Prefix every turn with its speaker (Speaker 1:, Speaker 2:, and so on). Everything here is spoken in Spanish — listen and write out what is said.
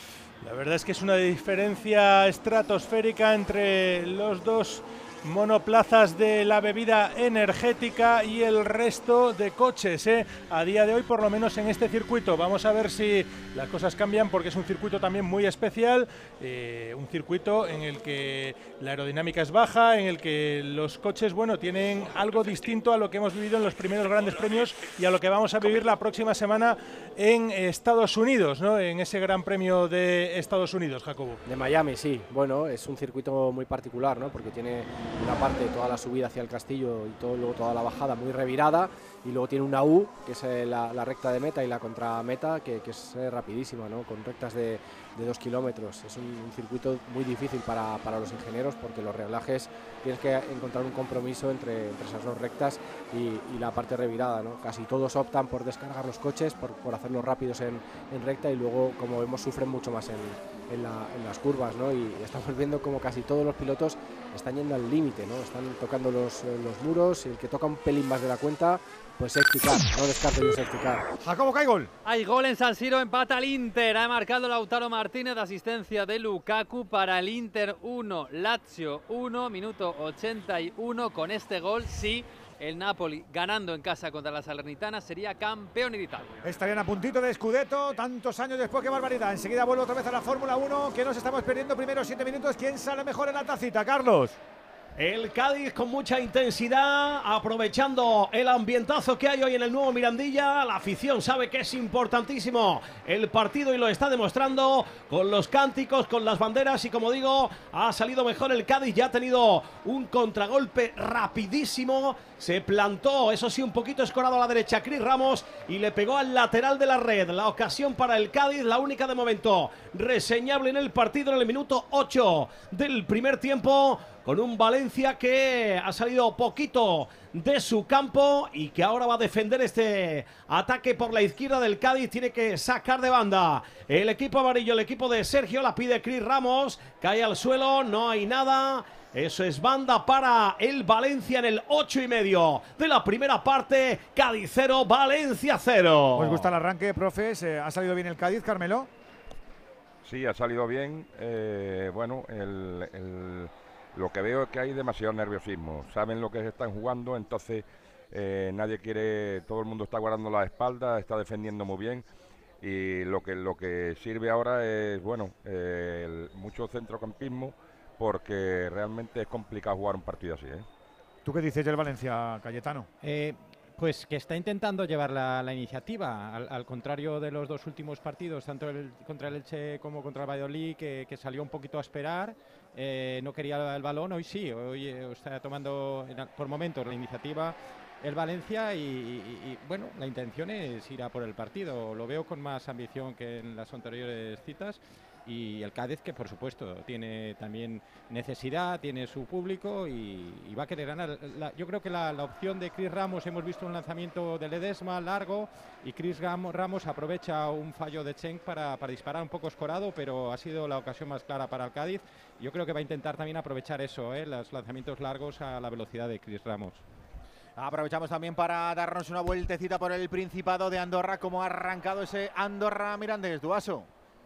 Speaker 1: La verdad es que es una diferencia estratosférica entre los dos monoplazas de la bebida energética y el resto de coches. ¿eh? A día de hoy, por lo menos en este circuito, vamos a ver si las cosas cambian porque es un circuito también muy especial, eh, un circuito en el que la aerodinámica es baja, en el que los coches, bueno, tienen algo distinto a lo que hemos vivido en los primeros grandes premios y a lo que vamos a vivir la próxima semana en Estados Unidos, ¿no? En ese Gran Premio de Estados Unidos, Jacobo.
Speaker 2: De Miami, sí. Bueno, es un circuito muy particular, ¿no? Porque tiene una parte, toda la subida hacia el castillo y todo, luego toda la bajada muy revirada. Y luego tiene una U, que es eh, la, la recta de meta, y la contrameta, que, que es eh, rapidísima, ¿no? Con rectas de, de dos kilómetros. Es un, un circuito muy difícil para, para los ingenieros porque los reglajes tienes que encontrar un compromiso entre, entre esas dos rectas y, y la parte revirada, ¿no? Casi todos optan por descargar los coches, por, por hacerlos rápidos en, en recta y luego, como vemos, sufren mucho más en, en, la- en las curvas, ¿no? Y estamos viendo como casi todos los pilotos están yendo al límite, ¿no? Están tocando los, eh, los muros y el que toca un pelín más de la cuenta, pues safety car, no descarte de un safety car.
Speaker 3: Jacobo, que hay gol.
Speaker 4: Hay gol en San Siro, empata el Inter. Ha marcado Lautaro Martínez, asistencia de Lukaku para el Inter 1, Lazio 1, minuto 81. Con este gol, sí, el Napoli ganando en casa contra la Salernitana sería campeón de.
Speaker 3: Estarían a puntito de Scudetto, tantos años después, qué barbaridad. Enseguida vuelve otra vez a la Fórmula 1, que nos estamos perdiendo primeros siete minutos. ¿Quién sale mejor en la tacita, Carlos?
Speaker 5: El Cádiz con mucha intensidad, aprovechando el ambientazo que hay hoy en el nuevo Mirandilla. La afición sabe que es importantísimo el partido y lo está demostrando con los cánticos, con las banderas y como digo, ha salido mejor el Cádiz. Ya ha tenido un contragolpe rapidísimo. Se plantó, eso sí, un poquito escorado a la derecha, Cris Ramos y le pegó al lateral de la red. La ocasión para el Cádiz, la única de momento reseñable en el partido en el minuto 8 del primer tiempo con un Valencia que ha salido poquito de su campo y que ahora va a defender este ataque por la izquierda del Cádiz. Tiene que sacar de banda el equipo amarillo, el equipo de Sergio, la pide Cris Ramos, cae al suelo, no hay nada. Eso es banda para el Valencia en el 8 y medio de la primera parte. Cádiz 0, Valencia 0.
Speaker 3: ¿Os gusta el arranque, profes? Eh, ¿Ha salido bien el Cádiz, Carmelo?
Speaker 6: Sí, ha salido bien. eh, bueno, el- el- lo que veo es que hay demasiado nerviosismo. Saben lo que se están jugando, entonces eh, nadie quiere, todo el mundo está guardando la espalda, está defendiendo muy bien. Y lo que, lo que sirve ahora es, bueno, eh, el- mucho centrocampismo, porque realmente es complicado jugar un partido así. ¿eh?
Speaker 3: ¿Tú qué dices del Valencia, Cayetano?
Speaker 7: Eh, pues que está intentando llevar la, la iniciativa, al, al contrario de los dos últimos partidos, tanto el- contra el Elche como contra el Valladolid, que, que salió un poquito a esperar, eh, no quería el balón, hoy sí, hoy eh, está tomando en al- por momentos la iniciativa el Valencia y- y, bueno, la intención es ir a por el partido, lo veo con más ambición que en las anteriores citas y el Cádiz que por supuesto tiene también necesidad, tiene su público y, y va a querer ganar. La- yo creo que la, la opción de Chris Ramos, hemos visto un lanzamiento de Ledesma largo y Chris Ramos aprovecha un fallo de Cheng para, para disparar un poco escorado, pero ha sido la ocasión más clara para el Cádiz. Yo creo que va a intentar también aprovechar eso, ¿eh? los lanzamientos largos a la velocidad de Chris Ramos.
Speaker 8: Aprovechamos también para darnos una vueltecita por el Principado de Andorra, cómo ha arrancado ese Andorra Mirandés, Duaso.